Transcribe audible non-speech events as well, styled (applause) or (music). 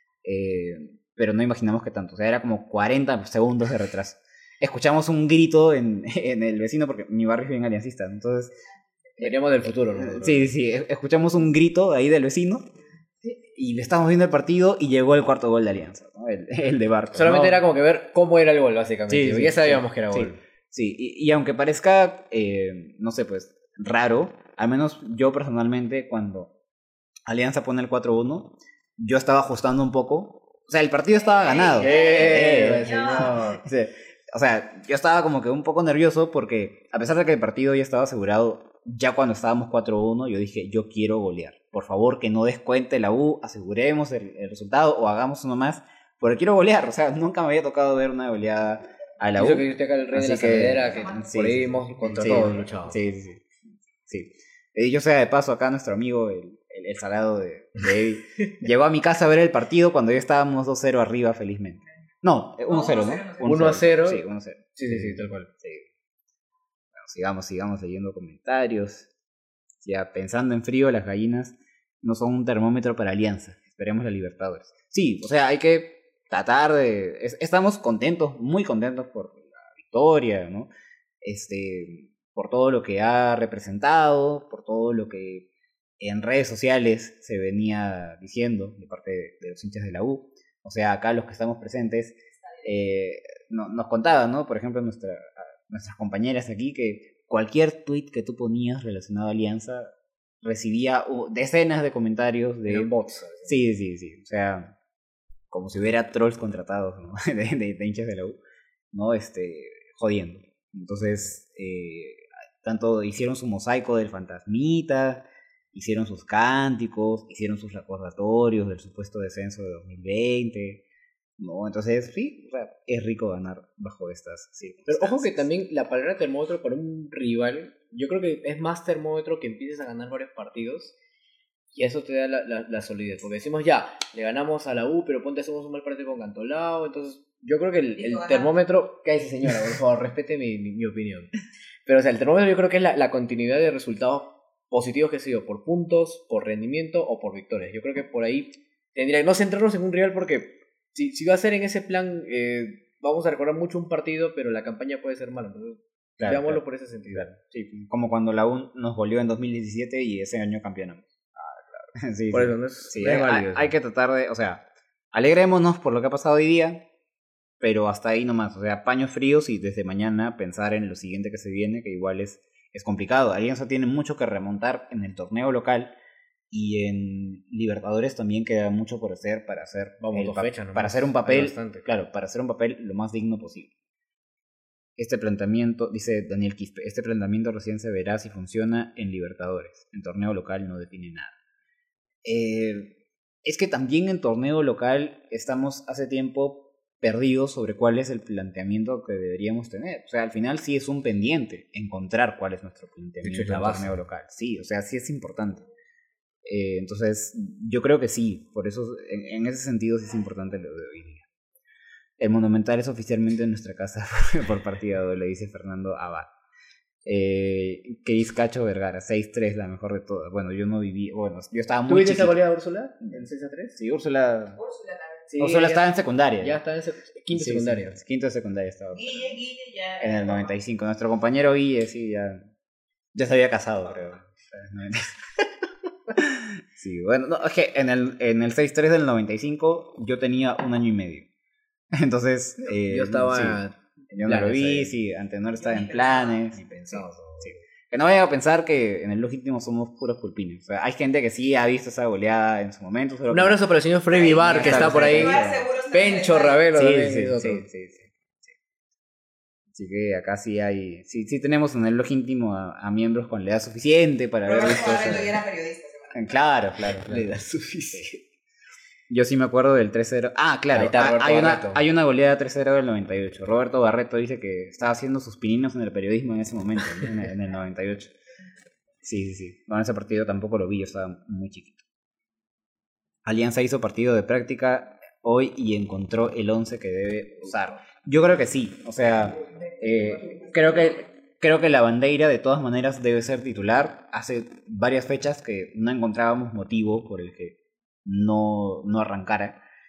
Eh, pero no imaginamos que tanto. O sea, era como 40 segundos de retraso. Escuchamos un grito en, (laughs) en el vecino porque mi barrio es bien aliancista. Entonces, Veníamos del futuro, ¿no? sí, sí, es- escuchamos un grito ahí del vecino y le estábamos viendo el partido y llegó el cuarto gol de Alianza, ¿no? el, el de Barco. Solamente ¿no? era como que ver cómo era el gol, básicamente. Sí, sí, ya sabíamos sí, que era gol. Sí, y, y aunque parezca, eh, no sé, pues raro, al menos yo personalmente, cuando Alianza pone el 4-1, yo estaba ajustando un poco. O sea, el partido estaba ganado. ¡Eh, Eh. O sea, yo estaba como que un poco nervioso porque, a pesar de que el partido ya estaba asegurado, ya cuando estábamos 4-1, yo dije, yo quiero golear. Por favor, que no descuente la U, aseguremos el, el resultado o hagamos uno más, porque quiero golear. O sea, nunca me había tocado ver una goleada a la U. Hizo que usted acá el rey de Así la que- saledera, que sí, por ahí sí, contra sí, todos luchado. Sí, sí, sí. sí. Eh, yo sea de paso acá nuestro amigo, el, el, el salado de, de Eddie, (laughs) llegó a mi casa a ver el partido cuando ya estábamos 2-0 arriba felizmente. No, eh, 1-0, ¿no? 1-0. Sí, 1-0. Sí, sí, sí, tal cual. Sí. Sigamos, sigamos leyendo comentarios. Ya pensando en frío, las gallinas no son un termómetro para alianza. Esperemos la Libertadores. Sí, o sea, hay que tratar de. es- estamos contentos, muy contentos por la victoria, ¿no? Este, por todo lo que ha representado, por todo lo que en redes sociales se venía diciendo de parte de, de los hinchas de la U. O sea, acá los que estamos presentes eh, no- nos contaban, ¿no? Por ejemplo, nuestra, nuestras compañeras aquí, que cualquier tweet que tú ponías relacionado a Alianza recibía decenas de comentarios de... Bots. Sí, sí, sí. O sea, como si hubiera trolls contratados, ¿no? (laughs) de, de- de hinchas de la U, ¿no? Este, jodiendo. Entonces, eh, tanto hicieron su mosaico del fantasmita, hicieron sus cánticos, hicieron sus recordatorios del supuesto descenso de 2020, ¿no? Entonces, sí, o sea, es rico ganar bajo estas Pero circunstancias. ojo que también la palabra termómetro para un rival, yo creo que es más termómetro que empieces a ganar varios partidos y eso te da la, la- la solidez. Porque decimos ya, le ganamos a la U, pero ponte hacemos un mal partido con Cantolao. Entonces, yo creo que el, el termómetro. Cállese, señora, por favor, (laughs) respete mi, mi, mi opinión. Pero, o sea, el termómetro yo creo que es la, la continuidad de resultados positivos que ha sido por puntos, por rendimiento o por victorias. Yo creo que por ahí tendría que no centrarnos en un rival porque si, si va a ser en ese plan, eh, vamos a recordar mucho un partido, pero la campaña puede ser mala. Entonces, Claro, veámoslo claro. por ese sentido. Sí, como cuando la U nos goleó en 2017 y ese año campeonamos. Ah, (laughs) claro. Sí, Por sí. eso no es, Sí, no es hay, válido hay- eso. hay que tratar de, o sea, alegrémonos por lo que ha pasado hoy día, pero hasta ahí nomás, o sea, paños fríos y desde mañana pensar en lo siguiente que se viene, que igual es, es complicado. Alianza tiene mucho que remontar en el torneo local y en Libertadores también queda mucho por hacer para hacer, Vamos, el nomás. para hacer un papel, bastante. claro, para hacer un papel lo más digno posible. Este planteamiento, dice Daniel Quispe, este planteamiento recién se verá si funciona en Libertadores. En torneo local no define nada. Eh, es que también en torneo local estamos hace tiempo perdidos sobre cuál es el planteamiento que deberíamos tener. O sea, al final sí es un pendiente encontrar cuál es nuestro planteamiento en torneo local. Sí, o sea, sí es importante. Eh, entonces, yo creo que sí, por eso, en, en ese sentido sí es importante lo de hoy día. El Monumental es oficialmente nuestra casa (laughs) por partida doble, dice Fernando Abad. Eh, Cris Cacho Vergara, 6-3, la mejor de todas. Bueno, yo no viví, bueno, yo estaba muy ¿Tuviste esa goleada de Úrsula? ¿En 6 a 3? Sí, Úrsula, Úrsula también. Sí, Úrsula estaba en secundaria. Ya está en sec- quinto Sí, secundaria. sí, quinto de secundaria estaba. Guille, Guille ya. En el 95. Nuestro compañero Guille, sí, ya, ya se había casado, creo. Sí, bueno, no, es que en el, en el 6-3 del 95 yo tenía un año y medio. (laughs) Entonces, eh, Yo estaba sí, yo no lo vi, sí, Antenor estaba en planes. Ni pensado. Que no vayan a pensar que en el legítimo somos puros culpines. O sea, hay gente que sí ha visto esa goleada en su momento. solo Un que- abrazo para el señor Freddy Bar, que está por ahí. Pencho. Ravelo Sí, sí, sí, sí, sí, sí. Así que acá sí hay, sí, sí tenemos en el log íntimo a, a miembros con la edad suficiente para haber Roberto visto eso. ya era periodista. Claro, claro, claro. Le da suficiente. Yo sí me acuerdo del 3-0. Ah, claro. Está Roberto hay, una, hay una goleada 3-0 del 98. Roberto Barreto dice que estaba haciendo sus pininos en el periodismo en ese momento, en, el, en el 98. Sí, sí, sí. Bueno, ese partido tampoco lo vi, yo estaba muy chiquito. Alianza hizo partido de práctica hoy y encontró el 11 que debe usar. Yo creo que sí. O sea, eh, creo que creo que la bandera de todas maneras debe ser titular. Hace varias fechas que no encontrábamos motivo por el que no, no arrancara.